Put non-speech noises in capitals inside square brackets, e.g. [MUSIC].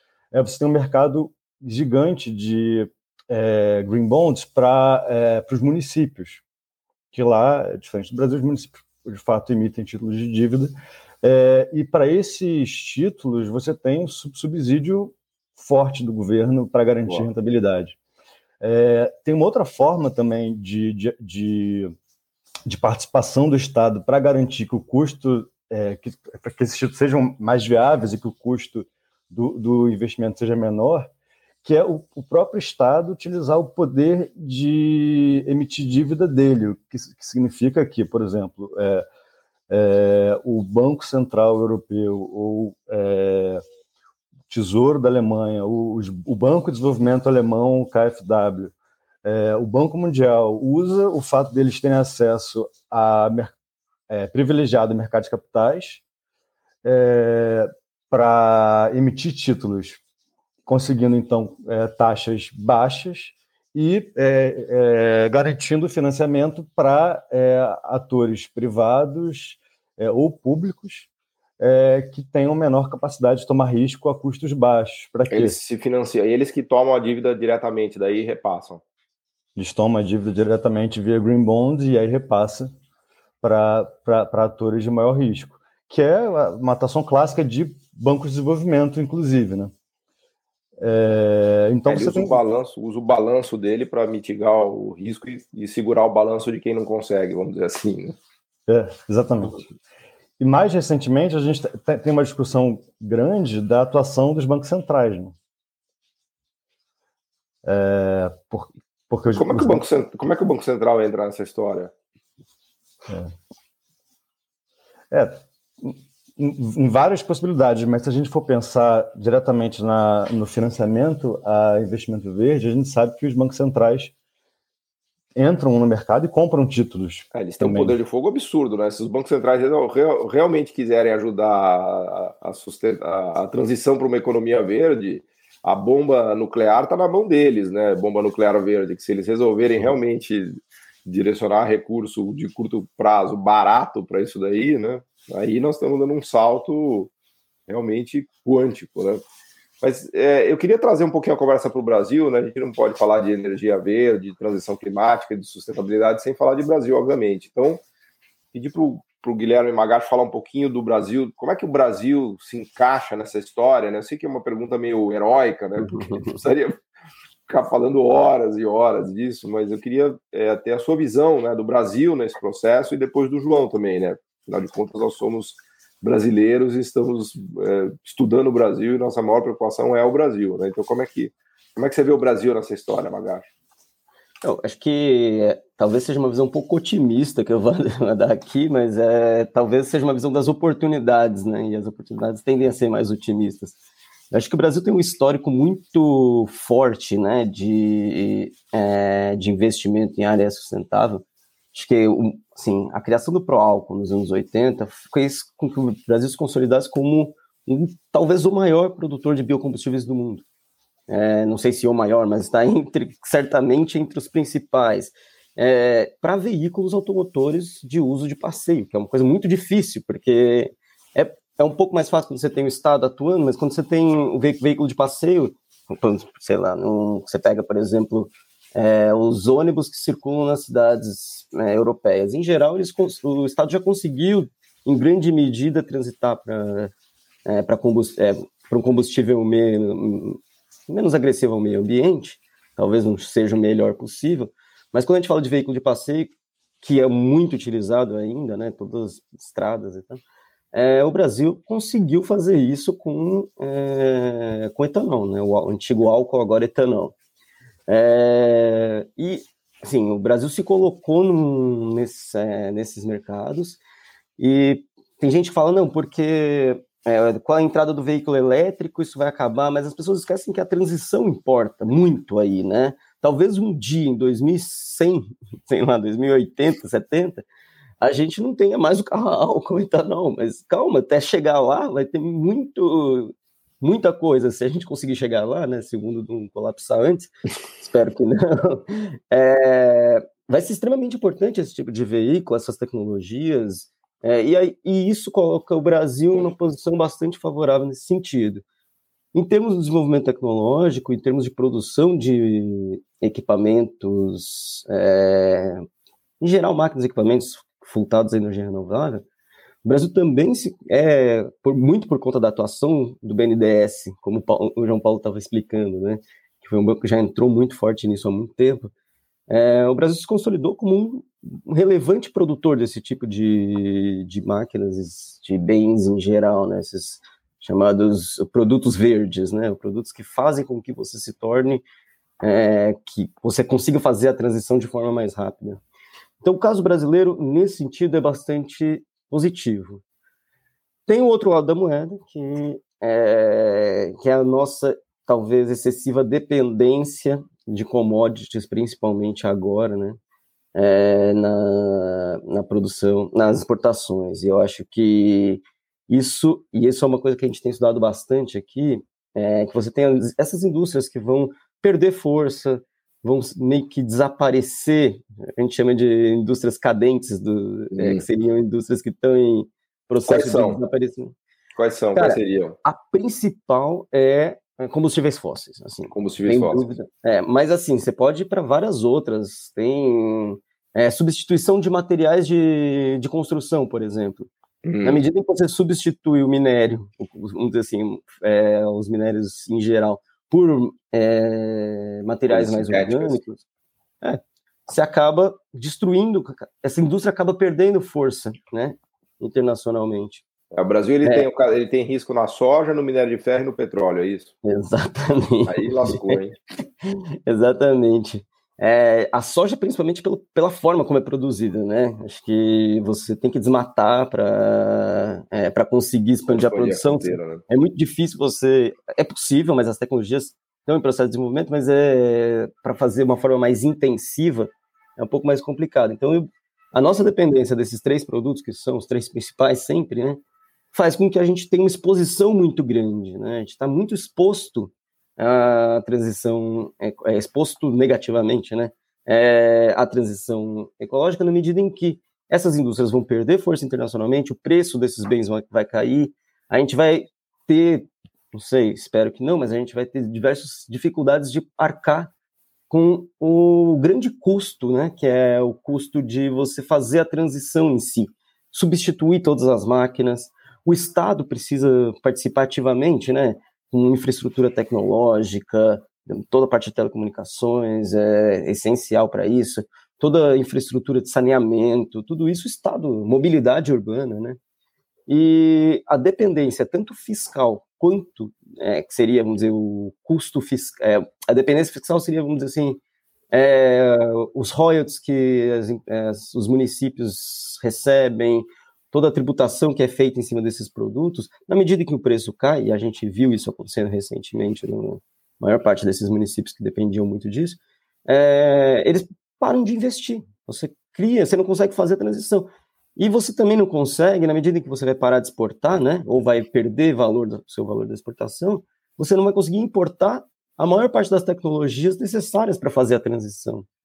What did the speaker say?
é, você tem um mercado gigante de é, green bonds para é, os municípios, que lá, diferente do Brasil, os municípios de fato emitem títulos de dívida é, e para esses títulos, você tem subsídio forte do governo para garantir Boa. rentabilidade. É, tem uma outra forma também de, de, de, de participação do Estado para garantir que o custo é, que, para que esses títulos sejam mais viáveis e que o custo do, do investimento seja menor, que é o, o, próprio Estado utilizar o poder de emitir dívida dele, o que, que significa que, por exemplo, é, é, o Banco Central Europeu ou é, Tesouro da Alemanha, o, o, Banco de Desenvolvimento Alemão, o KfW, é, o Banco Mundial usa o fato deles terem acesso a é, privilegiado mercado de capitais é, para emitir títulos conseguindo então é, taxas baixas e é, é, garantindo financiamento para é, atores privados é, ou públicos é, que tenham menor capacidade de tomar risco a custos baixos. Para Eles se financiam, eles que tomam a dívida diretamente, daí repassam. Eles tomam a dívida diretamente via Green Bonds e aí repassa para atores de maior risco, que é uma atuação clássica de bancos de desenvolvimento, inclusive, né? É, então Ele você usa, tem... o balanço, usa o balanço dele para mitigar o risco e, e, segurar o balanço de quem não consegue, vamos dizer assim. Né? É, exatamente. E mais recentemente a gente tem uma discussão grande da atuação dos bancos centrais. Né? É, por, porque como, é que o banco, como é que o Banco Central entra nessa história? É, é em, várias possibilidades, mas se a gente for pensar diretamente na, no financiamento a investimento verde, a gente sabe que os bancos centrais entram no mercado e compram títulos. É, eles têm também. um poder de fogo absurdo, né? Se os bancos centrais real, realmente quiserem ajudar a, a, a, a transição para uma economia verde, a bomba nuclear está na mão deles, né? Bomba nuclear verde, que se eles resolverem realmente direcionar recurso de curto prazo barato para isso daí, né? Aí nós estamos dando um salto realmente quântico, né? Mas é, eu queria trazer um pouquinho a conversa para o Brasil, né? A gente não pode falar de energia verde, de transição climática, de sustentabilidade sem falar de Brasil, obviamente. Então, pedir para o Guilherme Magacho falar um pouquinho do Brasil, como é que o Brasil se encaixa nessa história, né? Eu sei que é uma pergunta meio heróica, né? Porque a gente precisaria [LAUGHS] ficar falando horas e horas disso, mas eu queria é, ter a sua visão né, do Brasil nesse processo e depois do João também, né? Afinal de contas, nós somos brasileiros e estamos é, estudando o Brasil e nossa maior preocupação é o Brasil. Né? Então, como é que como é que você vê o Brasil nessa história, Magacho? Eu acho que é, talvez seja uma visão um pouco otimista que eu vou [LAUGHS] dar aqui, mas é, talvez seja uma visão das oportunidades, né? E as oportunidades tendem a ser mais otimistas. Eu acho que o Brasil tem um histórico muito forte, né, de, é, de investimento em área sustentável. Acho que assim, a criação do pró-álcool nos anos 80 fez com que o Brasil se consolidasse como um, talvez o maior produtor de biocombustíveis do mundo. É, não sei se o maior, mas está entre, certamente entre os principais. É, para veículos automotores de uso de passeio, que é uma coisa muito difícil, porque é, é um pouco mais fácil quando você tem o Estado atuando, mas quando você tem o veículo de passeio, sei lá, você pega, por exemplo, é, os ônibus que circulam nas cidades né, europeias. Em geral, eles, o Estado já conseguiu, em grande medida, transitar para é, combust, é, um combustível menos, menos agressivo ao meio ambiente, talvez não seja o melhor possível, mas quando a gente fala de veículo de passeio, que é muito utilizado ainda, né, todas as estradas e tal, é, o Brasil conseguiu fazer isso com, é, com etanol, né, o antigo álcool, agora etanol. É, e, assim, o Brasil se colocou num, nesse, é, nesses mercados e tem gente que fala, não, porque é, com a entrada do veículo elétrico isso vai acabar, mas as pessoas esquecem que a transição importa muito aí, né? Talvez um dia, em 2100, [LAUGHS] sei lá, 2080, 70, a gente não tenha mais o carro álcool etanol, mas calma, até chegar lá vai ter muito muita coisa. Se a gente conseguir chegar lá, né, segundo não colapsar antes, [LAUGHS] espero que não, é, [LAUGHS] vai ser extremamente importante esse tipo de veículo, essas tecnologias, é, e, e isso coloca o Brasil numa posição bastante favorável nesse sentido. Em termos de desenvolvimento tecnológico, em termos de produção de equipamentos, é, em geral, máquinas e equipamentos voltados à energia renovável, o Brasil também se, é, por, muito por conta da atuação do BNDES, como o, João Paulo estava explicando, né, que foi um banco que já entrou muito forte nisso há muito tempo. É, o Brasil se consolidou como um relevante produtor desse tipo de, de máquinas, de bens em geral, né? Esses chamados produtos verdes, né? Produtos que fazem com que você se torne, é, que você consiga fazer a transição de forma mais rápida. Então, o caso brasileiro, nesse sentido, é bastante positivo. Tem o outro lado da moeda, que é, que é a nossa, talvez, excessiva dependência de commodities, principalmente agora, né? É, na, na produção, nas exportações. E eu acho que isso, e isso é uma coisa que a gente tem estudado bastante aqui, é que você tem essas indústrias que vão perder força, vão meio que desaparecer, a gente chama de indústrias cadentes, do, é, hum. que seriam indústrias que estão em processo de desaparecimento. Quais são? Cara, Quais seriam? A principal é combustíveis fósseis. Assim, combustíveis fósseis. Dúvida. É, mas assim, você pode ir para várias outras. Tem é, substituição de materiais de, de construção, por exemplo. Hum. Na medida em que você substitui o minério, vamos dizer assim, é, os minérios em geral, por é, materiais mais orgânicos, é, você acaba destruindo, essa indústria acaba perdendo força, né, internacionalmente. É, o Brasil ele, é. tem, ele tem risco na soja, no minério de ferro e no petróleo, é isso? [LAUGHS] Exatamente. Aí lascou, hein? [LAUGHS] Exatamente. É, a soja, principalmente pelo, pela forma como é produzida, né? Acho que você tem que desmatar para é, conseguir expandir a produção. A né? É muito difícil você. É possível, mas as tecnologias estão em processo de desenvolvimento, mas é para fazer uma forma mais intensiva é um pouco mais complicado. Então, eu, a nossa dependência desses três produtos, que são os três principais sempre, né? Faz com que a gente tenha uma exposição muito grande, né? A gente está muito exposto a transição, é, exposto negativamente, né, é, a transição ecológica na medida em que essas indústrias vão perder força internacionalmente, o preço desses bens vai, vai cair, a gente vai ter, não sei, espero que não, mas a gente vai ter diversas dificuldades de arcar com o grande custo, né, que é o custo de você fazer a transição em si, substituir todas as máquinas. O Estado precisa participar ativamente, né, com infraestrutura tecnológica, toda a parte de telecomunicações é essencial para isso, toda a infraestrutura de saneamento, tudo isso Estado, mobilidade urbana, né? E a dependência, tanto fiscal quanto, é, que seria, vamos dizer, o custo fiscal, é, a dependência fiscal seria, vamos dizer assim, é, os royalties que as, as, os municípios recebem, toda a tributação que é feita em cima desses produtos, na medida que o preço cai, e a gente viu isso acontecendo recentemente na maior parte desses municípios que dependiam muito disso, é, eles param de investir. Você cria, você não consegue fazer a transição. E você também não consegue, na medida que você vai parar de exportar, né, ou vai perder valor do seu valor da exportação, você não vai conseguir importar a maior parte das tecnologias necessárias para fazer a transição.